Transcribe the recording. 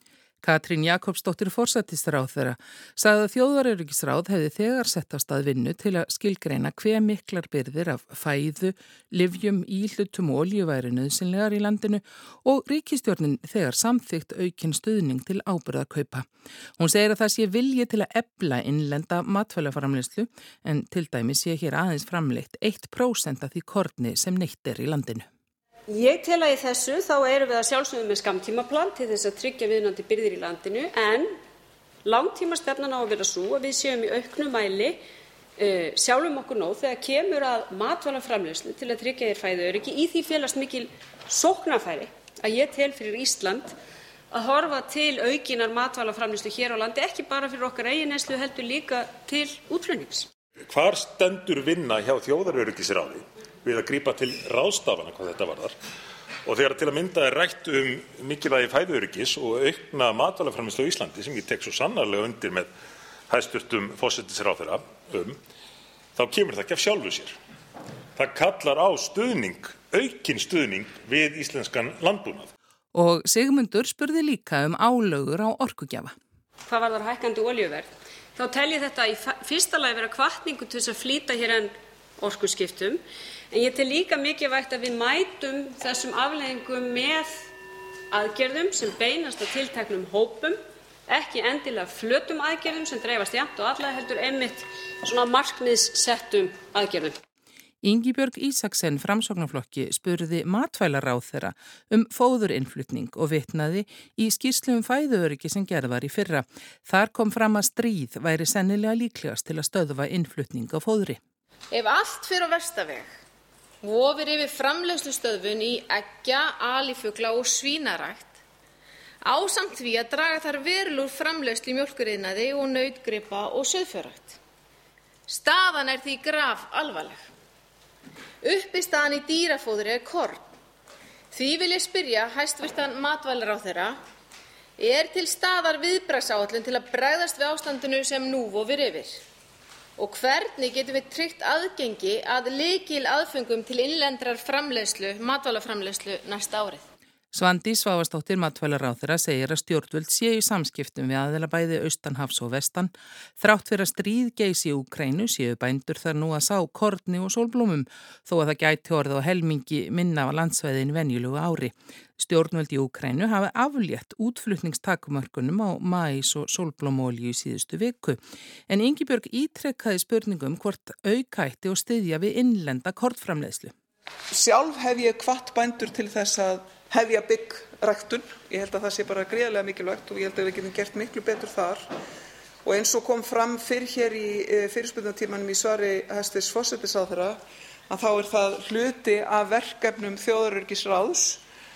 Katrín Jakobsdóttir fórsættisráð þeirra sagði að þjóðaröryggisráð hefði þegar sett á stað vinnu til að skilgreina hver miklar byrðir af fæðu, livjum, íhlutum og oljuværi nöðsynlegar í landinu og ríkistjórnin þegar samþygt aukinn stuðning til ábyrðakaupa. Hún segir að það sé vilji til að ebla innlenda matfælaframleyslu en til dæmi sé hér aðeins framleitt 1% af því kortni sem neitt er í landinu. Ég tel að í þessu þá erum við að sjálfsögum með skamtímaplan til þess að tryggja viðnandi byrðir í landinu en langtímastefnan á að vera svo að við séum í auknum mæli uh, sjálfum okkur nóg þegar kemur að matvælaframleyslu til að tryggja þér fæðu öryggi. Í því félast mikil sóknarfæri að ég tel fyrir Ísland að horfa til aukinar matvælaframleyslu hér á landi, ekki bara fyrir okkar eigin neyslu heldur líka til útflutnings. Hvar stendur vinna hjá þjóðaröryggisráði við að grípa til ráðstafana hvað þetta varðar og þegar til að mynda er rætt um mikilvægi fæðuöryggis og aukna matvælaframleyslu á Íslandi sem ég tek svo sannarlega undir með hæstvirtum fósættisráðherra um, þá kemur það ekki af sjálfu sér. Það kallar á stuðning, aukinn stuðning við íslenskan landbúnað. Og Sigmundur spurði líka um álögur á orkugjafa. Hvað var þar hækkandi oljuverð? Þá tel ég þetta í fyrsta lagi vera kvartningu til þess að flýta hér enn orkuskiptum En ég tel líka mikilvægt að við mætum þessum afleiðingum með aðgerðum sem beinast að tilteknum hópum, ekki endilega flötum aðgerðum sem dreifast jæmt og alla heldur einmitt svona markmiðssettum aðgerðum. Yngibjörg Ísaksen framsóknarflokki spurði matvælaráð þeirra um fóðurinnflutning og vitnaði í skýrslum fæðuöryggi sem gerð var í fyrra. Þar kom fram að stríð væri sennilega líklegast til að stöðva innflutning á fóðuri. Ef allt fyrir á vestaveg vofir yfir framleiðslustöðvun í eggja, alifugla og svínarækt ásamt því að draga þar verulega úr framleiðslu í mjólkuriðnaði og nautgripa og sauðfjárrækt. Staðan er því graf alvarleg. Uppistaðan í dýrafóðri er korn. Því vil ég spyrja hæstvirtan matvælaráðherra er til staðar viðbragðsáætlun til að bregðast við ástandinu sem nú vofir yfir? Og hvernig getum við tryggt aðgengi að lykilaðföngum til innlendrar framleiðslu, matvælaframleiðslu næsta árið? Svandi Svavastóttir matvælaráþurra segir að stjórnvöld séu í samskiptum við aðeila bæði austanhafs og vestan. Þrátt fyrir að stríð geysi í Ukrænu séu bændur þar nú að sá kortni og sólblómum þó að það gæti orða á helmingi minna á landsveðin venjulegu ári. Stjórnvöld í Ukrænu hafi aflétt útflutningstakumörkunum á mæs og sólblómólju í síðustu viku. En Yngibjörg ítrekkaði spurningum hvort aukætti og styðja við innlenda kortframleðslu. Sjálf hef ég kvart bændur til þess að hefja byggræktun. Ég held að það sé bara gríðarlega mikilvægt og ég held að við getum gert miklu betur þar. Og eins og kom fram fyrr hér í e, fyrirspurnatímanum í svari hæstvirts forsættisáðara að þá er það hluti af verkefnum þjóðarörgisráðs